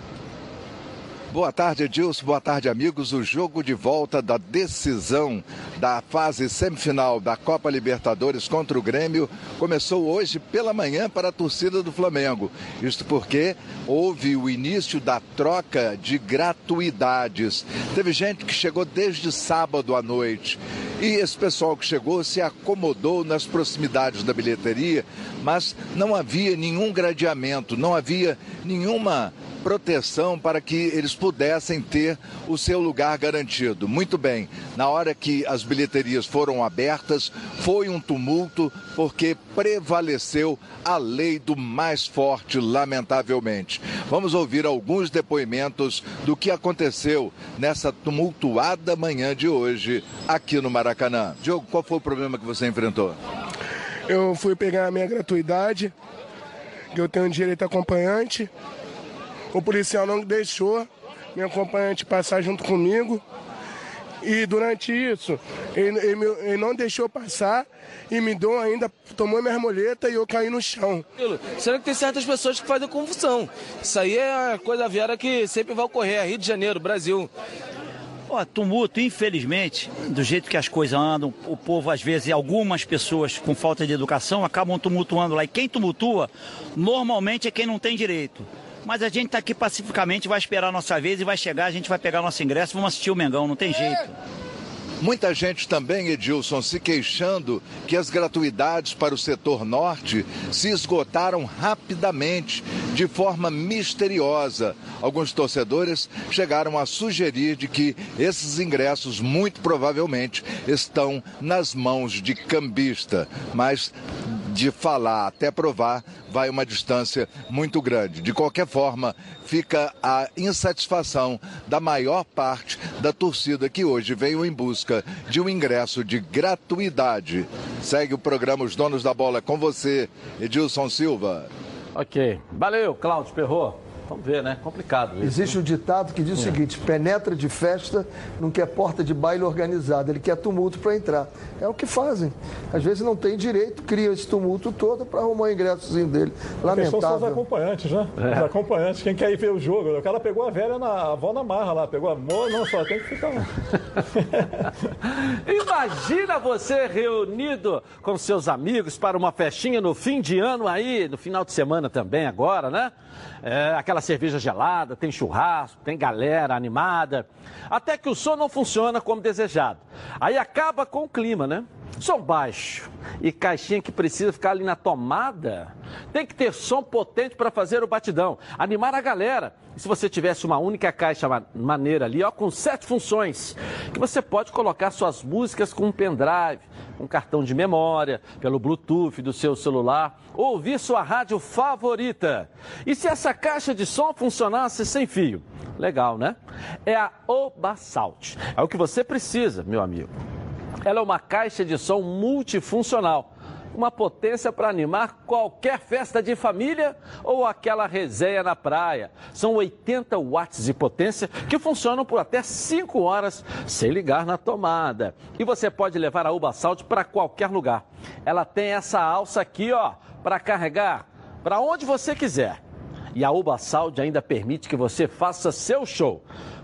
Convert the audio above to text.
Boa tarde, Edilson. Boa tarde, amigos. O jogo de volta da decisão da fase semifinal da Copa Libertadores contra o Grêmio começou hoje pela manhã para a torcida do Flamengo. Isto porque houve o início da troca de gratuidades. Teve gente que chegou desde sábado à noite. E esse pessoal que chegou se acomodou nas proximidades da bilheteria, mas não havia nenhum gradeamento, não havia nenhuma proteção para que eles pudessem ter o seu lugar garantido. Muito bem, na hora que as bilheterias foram abertas, foi um tumulto porque prevaleceu a lei do mais forte, lamentavelmente. Vamos ouvir alguns depoimentos do que aconteceu nessa tumultuada manhã de hoje aqui no Maracanã. Diogo, qual foi o problema que você enfrentou? Eu fui pegar a minha gratuidade, que eu tenho direito a acompanhante. O policial não deixou minha acompanhante passar junto comigo. E durante isso, ele, ele ele não deixou passar e me deu ainda, tomou minha moleta e eu caí no chão. Será que tem certas pessoas que fazem confusão? Isso aí é coisa vera que sempre vai ocorrer. É Rio de Janeiro, Brasil. Ó, tumulto, infelizmente, do jeito que as coisas andam, o povo, às vezes, algumas pessoas com falta de educação acabam tumultuando lá. E quem tumultua, normalmente é quem não tem direito. Mas a gente está aqui pacificamente, vai esperar a nossa vez e vai chegar, a gente vai pegar nosso ingresso, vamos assistir o Mengão, não tem jeito. Muita gente também, Edilson, se queixando que as gratuidades para o setor norte se esgotaram rapidamente, de forma misteriosa. Alguns torcedores chegaram a sugerir de que esses ingressos, muito provavelmente, estão nas mãos de cambista. Mas de falar até provar vai uma distância muito grande. De qualquer forma, fica a insatisfação da maior parte da torcida que hoje veio em busca de um ingresso de gratuidade. Segue o programa Os Donos da Bola com você, Edilson Silva. Ok. Valeu, Cláudio Perrot. Vamos ver, né? Complicado isso. Existe um ditado que diz o É. seguinte: penetra de festa, não quer porta de baile organizada, ele quer tumulto para entrar. É o que fazem. Às vezes não tem direito, cria esse tumulto todo para arrumar o ingressozinho dele. Questão são os Lamentável. acompanhantes, né? É. Os acompanhantes, quem quer ir ver o jogo. O cara pegou a velha na a avó na marra lá, pegou a mão, não, só tem que ficar lá. Imagina você reunido com seus amigos para uma festinha no fim de ano aí, no final de semana também agora, né? É, aquela cerveja gelada, tem churrasco, tem galera animada. Até que o som não funciona como desejado. Aí acaba com o clima, né? Som baixo e caixinha que precisa ficar ali na tomada. Tem que ter som potente para fazer o batidão, animar a galera. E se você tivesse uma única caixa ma- maneira ali, ó, com sete funções, que você pode colocar suas músicas com um pendrive, um cartão de memória, pelo Bluetooth do seu celular, ou ouvir sua rádio favorita. E se essa caixa de som funcionasse sem fio? Legal, né? É a Obasalt. É o que você precisa, meu amigo. Ela é uma caixa de som multifuncional. Uma potência para animar qualquer festa de família ou aquela resenha na praia. São 80 watts de potência que funcionam por até 5 horas sem ligar na tomada. E você pode levar a Uba para qualquer lugar. Ela tem essa alça aqui, ó, para carregar para onde você quiser. E a Uba Sound ainda permite que você faça seu show.